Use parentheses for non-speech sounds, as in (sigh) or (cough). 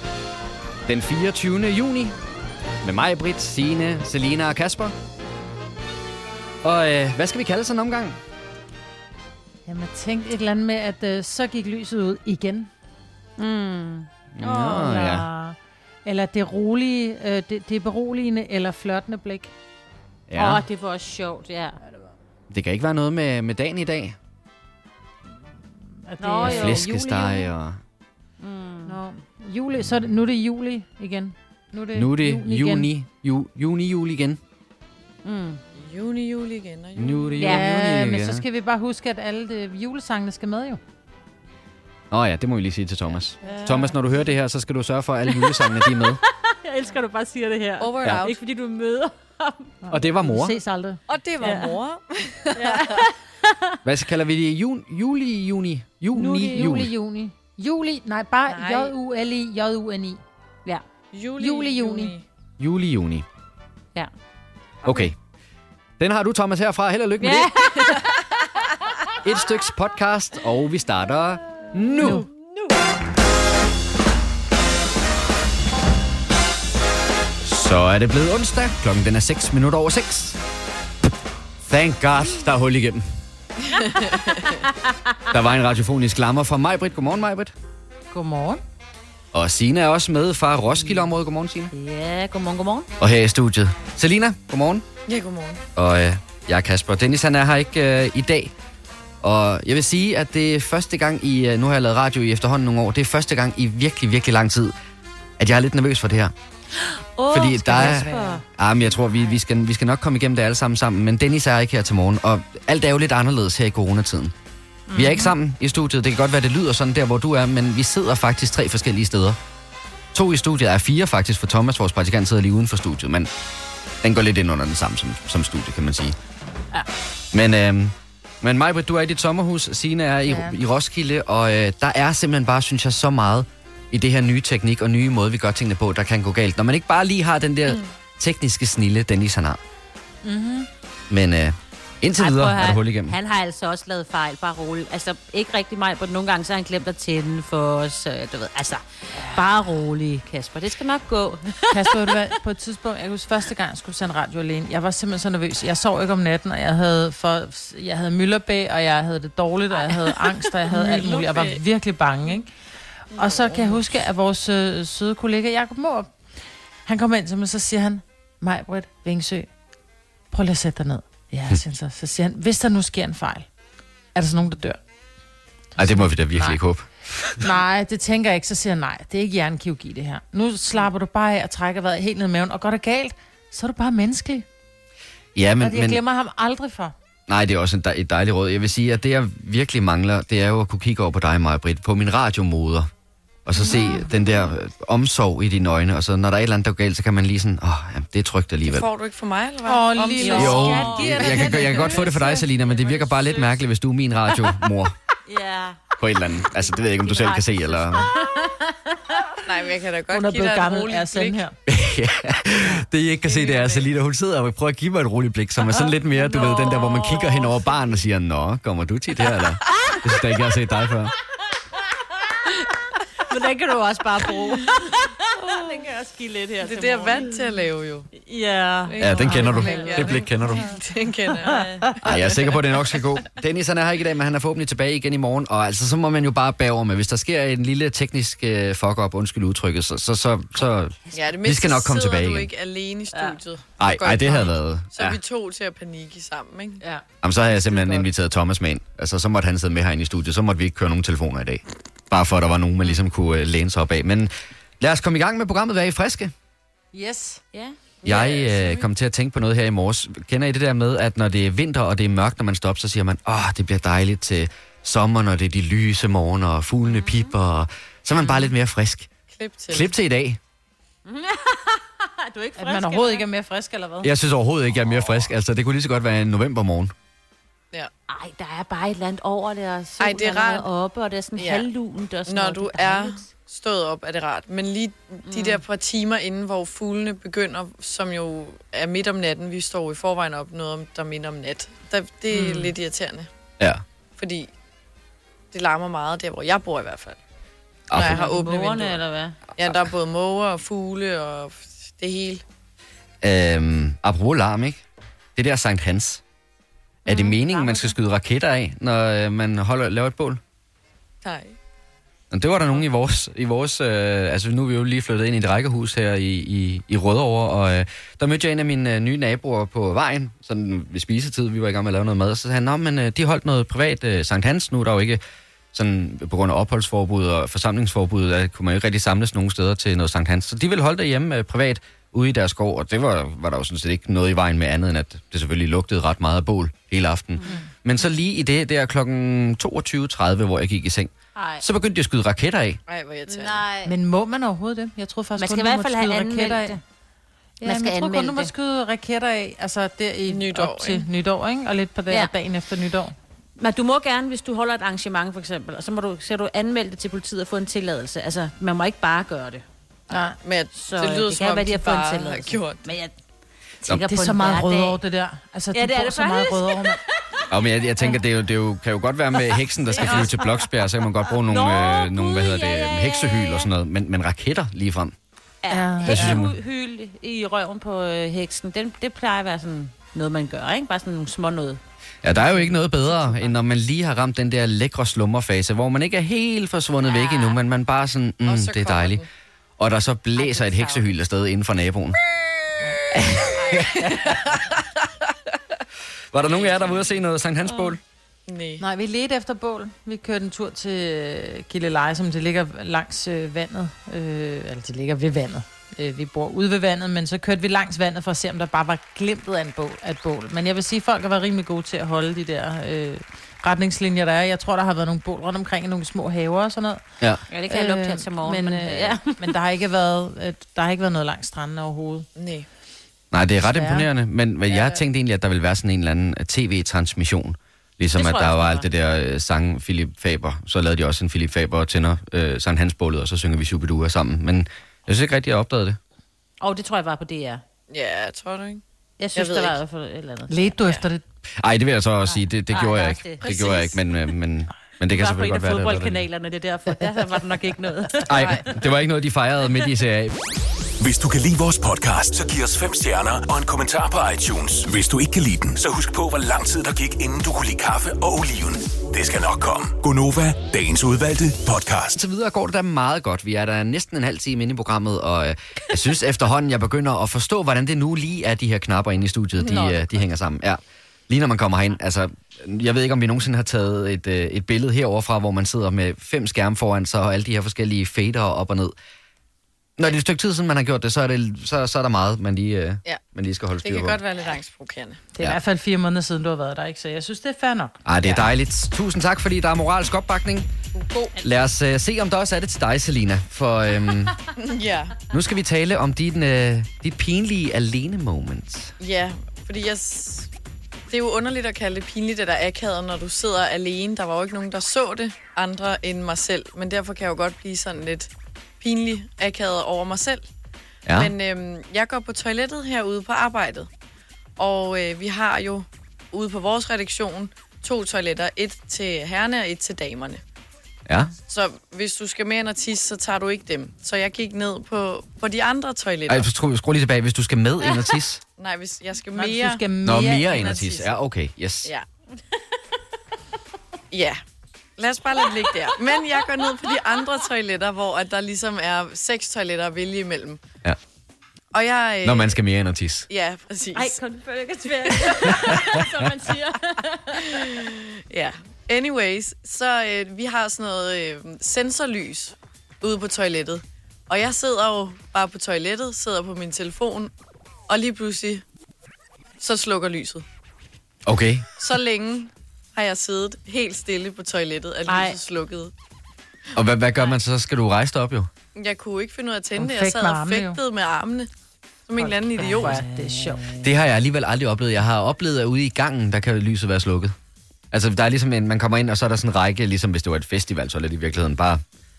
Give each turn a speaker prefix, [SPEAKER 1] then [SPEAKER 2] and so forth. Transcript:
[SPEAKER 1] Den 24. juni med mig, Britt, Signe, Selina og Kasper. Og øh, hvad skal vi kalde sådan en omgang?
[SPEAKER 2] Jamen, tænk et eller andet med, at øh, så gik lyset ud igen.
[SPEAKER 3] Mm.
[SPEAKER 1] Nå, ja.
[SPEAKER 2] eller, det rolige, øh, det, det beroligende eller flørtende blik.
[SPEAKER 3] Ja.
[SPEAKER 1] ja.
[SPEAKER 3] Åh, det var også sjovt, ja.
[SPEAKER 1] Det kan ikke være noget med, med dagen i dag.
[SPEAKER 2] At det
[SPEAKER 3] Nå,
[SPEAKER 2] er
[SPEAKER 3] jo.
[SPEAKER 1] Flæskesteg og...
[SPEAKER 3] Mm.
[SPEAKER 2] Nå, juli, så er det, nu er det juli igen. Nu er det,
[SPEAKER 1] Nu er det
[SPEAKER 2] juni igen.
[SPEAKER 1] juni, ju, juni, juli igen.
[SPEAKER 3] Mm.
[SPEAKER 4] Juni, juli igen. Og juni.
[SPEAKER 1] Nu er det
[SPEAKER 3] Ja,
[SPEAKER 1] juni,
[SPEAKER 2] Ja,
[SPEAKER 1] juli
[SPEAKER 2] men
[SPEAKER 1] igen.
[SPEAKER 2] så skal vi bare huske, at alle de julesangene skal med jo.
[SPEAKER 1] Åh ja, det må vi lige sige til Thomas.
[SPEAKER 2] Ja.
[SPEAKER 1] Thomas, når du hører det her, så skal du sørge for, at alle julesangene de er med. (laughs)
[SPEAKER 3] Jeg elsker, at du bare siger det her.
[SPEAKER 4] Over
[SPEAKER 1] Ja.
[SPEAKER 4] ja. out.
[SPEAKER 3] Ikke fordi du møder.
[SPEAKER 1] Og det var mor.
[SPEAKER 2] Vi ses aldrig.
[SPEAKER 4] Og det var
[SPEAKER 3] Ja. (laughs)
[SPEAKER 4] ja. (laughs)
[SPEAKER 1] Hvad så kalder vi det? Jun, juli, juni? Juni,
[SPEAKER 2] juli,
[SPEAKER 1] juli.
[SPEAKER 2] juni. Juli, nej, bare
[SPEAKER 4] Nej.
[SPEAKER 2] J-U-L-I, J-U-N-I.
[SPEAKER 3] Ja.
[SPEAKER 4] Juli,
[SPEAKER 2] Juli, juni.
[SPEAKER 1] Juli, juni.
[SPEAKER 3] Ja.
[SPEAKER 1] Okay. Den har du, Thomas, herfra. Held og lykke med
[SPEAKER 3] Ja.
[SPEAKER 1] det. (laughs) Et styks podcast, og vi starter nu. nu. Så er det blevet onsdag. Klokken den er 6 minutter over 6. Thank God, der er hul igennem. (laughs) der var en radiofonisk lammer fra Majbrit. Godmorgen, Majbrit.
[SPEAKER 2] Godmorgen.
[SPEAKER 1] Og Sina er også med fra Roskilde-området. Godmorgen, Sina.
[SPEAKER 3] Ja, godmorgen, godmorgen.
[SPEAKER 1] Og her i studiet, Selina. Godmorgen.
[SPEAKER 4] Ja, godmorgen.
[SPEAKER 1] Og øh, jeg er Kasper. Dennis han er her ikke øh, i dag. Og jeg vil sige, at det er første gang i... Øh, nu har jeg lavet radio i efterhånden nogle år. Det er første gang i virkelig, virkelig lang tid, at jeg er lidt nervøs for det her.
[SPEAKER 3] Oh,
[SPEAKER 1] Fordi der er... Ah, men jeg tror, vi, vi, skal, vi skal nok komme igennem det alle sammen sammen. Men Dennis er ikke her til morgen. Og alt er jo lidt anderledes her i coronatiden. Vi er ikke sammen i studiet. Det kan godt være, det lyder sådan der, hvor du er. Men vi sidder faktisk tre forskellige steder. To i studiet er fire faktisk, for Thomas, vores praktikant, sidder lige uden for studiet. Men den går lidt ind under den samme som, som studie, kan man sige.
[SPEAKER 3] Ja.
[SPEAKER 1] Men, øhm, men Majbrit, du er i dit sommerhus. Signe er i,
[SPEAKER 2] Ja.
[SPEAKER 1] i Roskilde. Og øh, der er simpelthen bare, synes jeg, så meget i det her nye teknik og nye måde, vi gør tingene på, der kan gå galt. Når man ikke bare lige har den der mm. tekniske snille, Dennis han har.
[SPEAKER 2] Mm-hmm.
[SPEAKER 1] Men øh, indtil
[SPEAKER 3] Ej,
[SPEAKER 1] videre er der hul igennem.
[SPEAKER 3] Han har altså også lavet fejl, bare roligt. Altså, ikke rigtig mig, men nogle gange så har han glemt at tænde for os. øh, Du ved, altså, bare rolig, Kasper. Det skal nok gå. (laughs)
[SPEAKER 2] Kasper, du hvad, på et tidspunkt, jeg kan huske første gang, jeg skulle sende radio alene, jeg var simpelthen så nervøs. Jeg sov ikke om natten, og jeg havde, for, jeg havde myllerbæ, og jeg havde det dårligt, og jeg havde angst, og jeg havde (laughs) alt muligt. Jeg var virkelig bange, ikke? Og så kan jeg huske, at vores øh, søde kollega, Jacob Morup, han kommer ind til mig, så siger han, mig, Britt, Vingsø, prøv lige at sætte dig ned. Ja, siger han så. Så siger han, hvis der nu sker en fejl, er der så nogen, der dør?
[SPEAKER 1] Ej, det må vi da virkelig
[SPEAKER 2] Nej.
[SPEAKER 1] ikke håbe.
[SPEAKER 2] Nej, det tænker jeg ikke. Så siger jeg, nej, det er ikke hjernekirurgi, det her. Nu slapper du bare af og trækker vejret helt ned i maven, og går det galt, så er du bare menneskelig.
[SPEAKER 1] Ja, men,
[SPEAKER 2] Men, jeg
[SPEAKER 1] men
[SPEAKER 2] glemmer ham aldrig for.
[SPEAKER 1] nej, det er også et dejligt råd. Jeg vil sige, at det, jeg virkelig mangler, det er jo at kunne kigge over på dig, Maja Britt, på min radiomoder. Og så se den der øh, omsorg i dine øjne. Og så når der er et eller andet, der går galt, så kan man lige sådan, åh, oh, det er trygt alligevel.
[SPEAKER 4] Får du ikke for mig, eller hvad?
[SPEAKER 2] Åh,
[SPEAKER 4] Om-
[SPEAKER 2] lille
[SPEAKER 3] Jo.
[SPEAKER 1] Jeg kan, jeg kan godt få det for dig, Selina, men det virker bare lidt mærkeligt, hvis du er min radiomor (laughs)
[SPEAKER 3] Ja.
[SPEAKER 1] på et eller andet. Altså, det ved jeg ikke, om du selv kan se, eller... (laughs)
[SPEAKER 4] Nej, men jeg kan da godt
[SPEAKER 2] Hun er
[SPEAKER 4] give
[SPEAKER 2] blevet
[SPEAKER 4] dig et
[SPEAKER 2] gammel
[SPEAKER 4] roligt
[SPEAKER 2] af
[SPEAKER 4] blik.
[SPEAKER 2] her. (laughs)
[SPEAKER 1] det, I ikke kan se, det er Selina. Hun sidder og prøver at give mig et roligt blik, som er sådan lidt mere, du ved, den der, hvor man kigger hen over barn og siger, Nå, kommer du tit her, eller? Jeg synes da ikke, jeg har set dig før.
[SPEAKER 3] Den kan du også bare bruge. (laughs) den kan også give lidt her
[SPEAKER 4] Det er det, jeg er vant til at lave jo.
[SPEAKER 3] Ja.
[SPEAKER 1] Ja, den kender du.
[SPEAKER 4] Ja.
[SPEAKER 1] Det blik kender du.
[SPEAKER 4] Den kender jeg.
[SPEAKER 1] Ej, jeg er sikker på, at det nok skal gå. Dennis han er her ikke i dag, men han er forhåbentlig tilbage igen i morgen. Og altså, så må man jo bare bære over med, hvis der sker en lille teknisk uh, fuck-up, undskyld udtrykket, så, så, så, så
[SPEAKER 4] Ja, det
[SPEAKER 1] Vi skal nok komme tilbage
[SPEAKER 4] du
[SPEAKER 1] igen.
[SPEAKER 4] ikke alene i studiet.
[SPEAKER 1] ej,
[SPEAKER 4] Går
[SPEAKER 1] ej, det havde været...
[SPEAKER 4] Så
[SPEAKER 1] Ja.
[SPEAKER 4] er vi to til at panikke sammen, ikke?
[SPEAKER 2] Ja.
[SPEAKER 1] Jamen, så har jeg simpelthen inviteret Thomas med ind. Altså, så måtte han sidde med herinde i studiet. Så måtte vi ikke køre nogen telefoner i dag. Bare for, at der var nogen, man ligesom kunne uh, læne sig op af. Men lad os komme i gang med programmet. Vær I friske?
[SPEAKER 2] Yes.
[SPEAKER 3] Ja.
[SPEAKER 1] Jeg øh, kom til at tænke på noget her i morges. Kender I det der med, at når det er vinter, og det er mørkt, når man står op, så siger man, åh, det bliver dejligt til sommer, når det er de lyse morgener, og fuglene pipper, og så er man bare lidt mere frisk.
[SPEAKER 4] Klip til.
[SPEAKER 1] Klip til i dag. (laughs)
[SPEAKER 3] Er du ikke
[SPEAKER 2] At man overhovedet ikke er mere frisk, eller hvad?
[SPEAKER 1] Jeg synes overhovedet ikke, jeg er mere frisk. Altså, det kunne lige så godt være en novembermorgen.
[SPEAKER 4] Ja.
[SPEAKER 3] Ej, der er bare et eller andet over det, og solen
[SPEAKER 4] Ej, det er rart.
[SPEAKER 3] oppe, og det er sådan
[SPEAKER 4] Ja.
[SPEAKER 3] halvlunt. Og sådan
[SPEAKER 4] Når
[SPEAKER 3] noget.
[SPEAKER 4] du
[SPEAKER 3] Det
[SPEAKER 4] er
[SPEAKER 3] dejligt.
[SPEAKER 4] stået op, er det rart. Men lige de der par timer inden, hvor fuglene begynder, som jo er midt om natten, vi står i forvejen op noget, om- der minder om nat, der, det er mm. lidt irriterende.
[SPEAKER 1] Ja.
[SPEAKER 4] Fordi det larmer meget der, hvor jeg bor i hvert fald. Når jeg har åbne
[SPEAKER 3] Mågerne,
[SPEAKER 4] vinduer.
[SPEAKER 3] eller hvad?
[SPEAKER 4] Ja, der er både måger og fugle og det hele.
[SPEAKER 1] Øhm, apropos larm, ikke? Det der Sankt Hans. Er det meningen, man skal skyde raketter af, når øh, man holder, laver et bål?
[SPEAKER 4] Nej.
[SPEAKER 1] Det var der nogen i vores... I vores øh, altså, nu er vi jo lige flyttet ind i et rækkehus her i, i, i Rødovre, og øh, der mødte jeg en af mine øh, nye naboer på vejen, sådan ved spisetid, vi var i gang med at lave noget mad, og så sagde han, Nå, men øh, de holdt noget privat øh, Sankt Hans, nu er der jo ikke sådan på grund af opholdsforbud og forsamlingsforbud, der kunne man jo ikke rigtig samles nogen steder til noget Sankt Hans. Så de ville holde derhjemme øh, privat ude i deres skov, og det var, var der jo sådan set ikke noget i vejen med andet, end at det selvfølgelig lugtede ret meget af bål hele aften. Mm. Men så lige i det der klokken 22.30, hvor jeg gik i seng,
[SPEAKER 3] Ej.
[SPEAKER 1] så begyndte de at skyde raketter af.
[SPEAKER 4] Ej, hvor irriterende.
[SPEAKER 3] Nej.
[SPEAKER 2] Men må man overhovedet det? Jeg tror faktisk
[SPEAKER 3] Man skal
[SPEAKER 2] kun,
[SPEAKER 3] i hvert fald have
[SPEAKER 2] raketter
[SPEAKER 3] anmeldt
[SPEAKER 2] af.
[SPEAKER 3] det.
[SPEAKER 2] Ja,
[SPEAKER 3] Man skal
[SPEAKER 2] jeg tror kun, du må skyde raketter af, altså der i
[SPEAKER 4] Nytår,
[SPEAKER 2] op til
[SPEAKER 4] ikke?
[SPEAKER 2] nytår, ikke? Og lidt på der
[SPEAKER 3] Ja.
[SPEAKER 2] ja. dagen efter nytår.
[SPEAKER 3] Men du må gerne, hvis du holder et arrangement for eksempel, og så må du, så du anmelde det til politiet og få en tilladelse. Altså, man må ikke bare gøre det.
[SPEAKER 2] Nej.
[SPEAKER 4] Men jeg-
[SPEAKER 3] Så
[SPEAKER 4] det lyder
[SPEAKER 3] det
[SPEAKER 4] som
[SPEAKER 3] kan
[SPEAKER 4] om,
[SPEAKER 3] være, de
[SPEAKER 4] de
[SPEAKER 3] har fået en
[SPEAKER 4] bare har gjort det.
[SPEAKER 3] Men jeg tænker
[SPEAKER 2] Det
[SPEAKER 3] på
[SPEAKER 2] er så meget
[SPEAKER 3] hverdag.
[SPEAKER 2] rødovre, det der. Altså,
[SPEAKER 3] Ja,
[SPEAKER 2] ja,
[SPEAKER 3] det er det
[SPEAKER 2] så meget rødovre, mand.
[SPEAKER 1] Og men jeg, jeg tænker, det, er jo, det er jo, kan jo godt være med heksen, der skal flyve til Bloksbjerg, så kan man godt bruge nogle,
[SPEAKER 3] Nå,
[SPEAKER 1] øh, nogle hvad hedder det,
[SPEAKER 3] ja, ja, ja,
[SPEAKER 1] heksehyl og sådan noget, men, men raketter lige frem.
[SPEAKER 3] Ja,
[SPEAKER 2] Ja.
[SPEAKER 1] Det
[SPEAKER 3] heksehyl i røven på øh, heksen, den, det plejer at være sådan noget, man gør, ikke? Bare sådan nogle små noget.
[SPEAKER 1] Ja, der er jo ikke noget bedre, end når man lige har ramt den der lækre slummerfase, hvor man ikke er helt forsvundet væk endnu, men man bare sådan, mm,
[SPEAKER 4] Og så
[SPEAKER 1] det er dejligt.
[SPEAKER 4] den.
[SPEAKER 1] Og der så blæser
[SPEAKER 3] Ej,
[SPEAKER 1] et heksehyl afsted inden for naboen. (laughs) Var der nogen af jer, der var ude at se noget Sankt Hans bål?
[SPEAKER 4] Nej.
[SPEAKER 2] Nej, vi ledte efter bål. Vi kørte en tur til øh, Gilleleje, som det ligger langs øh, vandet. Øh, eller det ligger ved vandet. Øh, vi bor ude ved vandet, men så kørte vi langs vandet for at se, om der bare var glimtet af, en bål, af et bål. Men jeg vil sige, at folk har været rimelig gode til at holde de der øh, retningslinjer, der er. Jeg tror, der har været nogle bål rundt omkring i nogle små haver og sådan noget.
[SPEAKER 1] Ja.
[SPEAKER 3] Ja, det kan jeg lugte her til morgen.
[SPEAKER 2] Men,
[SPEAKER 3] Men,
[SPEAKER 2] øh,
[SPEAKER 3] ja. (laughs)
[SPEAKER 2] men der har ikke været, øh, der har ikke været noget langs stranden overhovedet.
[SPEAKER 4] Nej.
[SPEAKER 1] Nej, det er ret imponerende, men, men jeg tænkte egentlig, at der ville være sådan en eller anden øh, tv-transmission. Ligesom at der
[SPEAKER 3] jeg
[SPEAKER 1] var alt det der øh, sang Philip Faber. Så lavede de også en Philip Faber og tænder øh, Sankt Hans bålet, og så synger vi Superdua sammen. Men jeg synes ikke rigtig, jeg opdagede det.
[SPEAKER 3] Og det tror jeg var på DR.
[SPEAKER 4] Ja, tror du ikke.
[SPEAKER 3] Jeg synes,
[SPEAKER 4] ved
[SPEAKER 3] der var i
[SPEAKER 4] ikke.
[SPEAKER 3] hvert fald et eller andet.
[SPEAKER 2] Ledte du
[SPEAKER 4] Ja.
[SPEAKER 2] efter det?
[SPEAKER 1] Ej, det vil jeg så også sige. Det, det
[SPEAKER 3] Nej,
[SPEAKER 1] gjorde
[SPEAKER 3] nej,
[SPEAKER 1] jeg ikke.
[SPEAKER 3] det-
[SPEAKER 1] Det, gjorde jeg ikke, men, øh, men, men det kan
[SPEAKER 3] det på
[SPEAKER 1] selvfølgelig
[SPEAKER 3] en af
[SPEAKER 1] godt være, det var det.
[SPEAKER 3] fodboldkanalerne, det er derfor. Der var der nok ikke noget.
[SPEAKER 1] Nej, det var ikke noget, de fejrede midt i serie.
[SPEAKER 5] Hvis du kan lide vores podcast, så giv os fem stjerner og en kommentar på iTunes. Hvis du ikke kan lide den, så husk på, hvor lang tid der gik, inden du kunne lide kaffe og oliven. Det skal nok komme. Gonova, dagens udvalgte podcast.
[SPEAKER 1] Så videre går det da meget godt. Vi er der næsten en halv time inde i programmet, og øh, jeg synes efterhånden, jeg begynder at forstå, hvordan det nu lige er, de her knapper inde i studiet, de,
[SPEAKER 3] Nå.
[SPEAKER 1] øh, de hænger sammen. Ja. Lige når man kommer herind, altså, jeg ved ikke, om vi nogensinde har taget et, øh, et billede herover fra, hvor man sidder med fem skærme foran sig, og alle de her forskellige fader op og ned. Når det er et stykke tid siden, man har gjort det, så er, det, så, så er der meget, man lige, øh,
[SPEAKER 4] Ja.
[SPEAKER 1] man lige skal holde
[SPEAKER 4] Det
[SPEAKER 1] styr
[SPEAKER 4] kan
[SPEAKER 1] på.
[SPEAKER 4] godt være lidt angstprovokerende.
[SPEAKER 2] Det er
[SPEAKER 1] Ja.
[SPEAKER 2] i hvert fald fire måneder siden, du har været der, ikke? Så jeg synes, det er fair nok.
[SPEAKER 1] Ej, det er dejligt. Tusind tak, fordi der er moralsk opbakning.
[SPEAKER 4] God.
[SPEAKER 1] Lad os øh, se, om der også er det til dig, Selina. For øhm, (laughs)
[SPEAKER 4] Ja.
[SPEAKER 1] nu skal vi tale om din, øh, dit pinlige alene-moment.
[SPEAKER 4] Ja, fordi jeg... Det er jo underligt at kalde det pinligt, eller akavet, når du sidder alene. Der var jo ikke nogen, der så det, andre end mig selv. Men derfor kan jeg jo godt blive sådan lidt pinlig akavet over mig selv.
[SPEAKER 1] Ja.
[SPEAKER 4] Men øhm, jeg går på toilettet herude på arbejdet. Og øh, vi har jo ude på vores redaktion to toiletter. Et til herrene og et til damerne.
[SPEAKER 1] ja.
[SPEAKER 4] Så hvis du skal mere end at tisse, så tager du ikke dem. Så jeg gik ned på, på de andre toiletter.
[SPEAKER 1] Ej, skru, skru lige tilbage. Hvis du skal med ind og tisse. (laughs)
[SPEAKER 4] Nej, hvis jeg skal
[SPEAKER 2] Nå,
[SPEAKER 4] mere...
[SPEAKER 2] du skal mere,
[SPEAKER 1] Nå, mere
[SPEAKER 2] ind
[SPEAKER 1] ind
[SPEAKER 2] og
[SPEAKER 1] og tisse. Ja, okay. Yes.
[SPEAKER 4] Ja. (laughs) ja. Lad os bare lade det ligge der. Men jeg går ned på de andre toiletter, hvor at der ligesom er seks toiletter at vælge imellem.
[SPEAKER 1] Ja.
[SPEAKER 4] Og jeg... Øh,
[SPEAKER 1] Når man skal mere ind og tisse.
[SPEAKER 4] Ja, præcis.
[SPEAKER 3] Ej, før, (laughs) som man siger.
[SPEAKER 4] Ja. Anyways, så øh, vi har sådan noget øh, sensorlys ude på toilettet. Og jeg sidder jo bare på toilettet, sidder på min telefon, og lige pludselig, så slukker lyset.
[SPEAKER 1] Okay.
[SPEAKER 4] Så længe har jeg siddet helt stille på toilettet, at
[SPEAKER 3] Ej.
[SPEAKER 4] lyset slukkede.
[SPEAKER 1] Og hvad, hvad gør man så? Så skal du rejse dig op jo.
[SPEAKER 4] Jeg kunne ikke finde ud af at tænde
[SPEAKER 2] Og
[SPEAKER 4] det. Jeg sad
[SPEAKER 2] med
[SPEAKER 4] og fægtede med armene. Som en eller anden idiot.
[SPEAKER 2] Hvor er det sjovt.
[SPEAKER 1] Det har jeg alligevel aldrig oplevet. Jeg har oplevet, at ude i gangen, der kan lyset være slukket. Altså, der er ligesom en, man kommer ind, og så er der sådan en række, ligesom hvis det var et festival, så er det i virkeligheden bare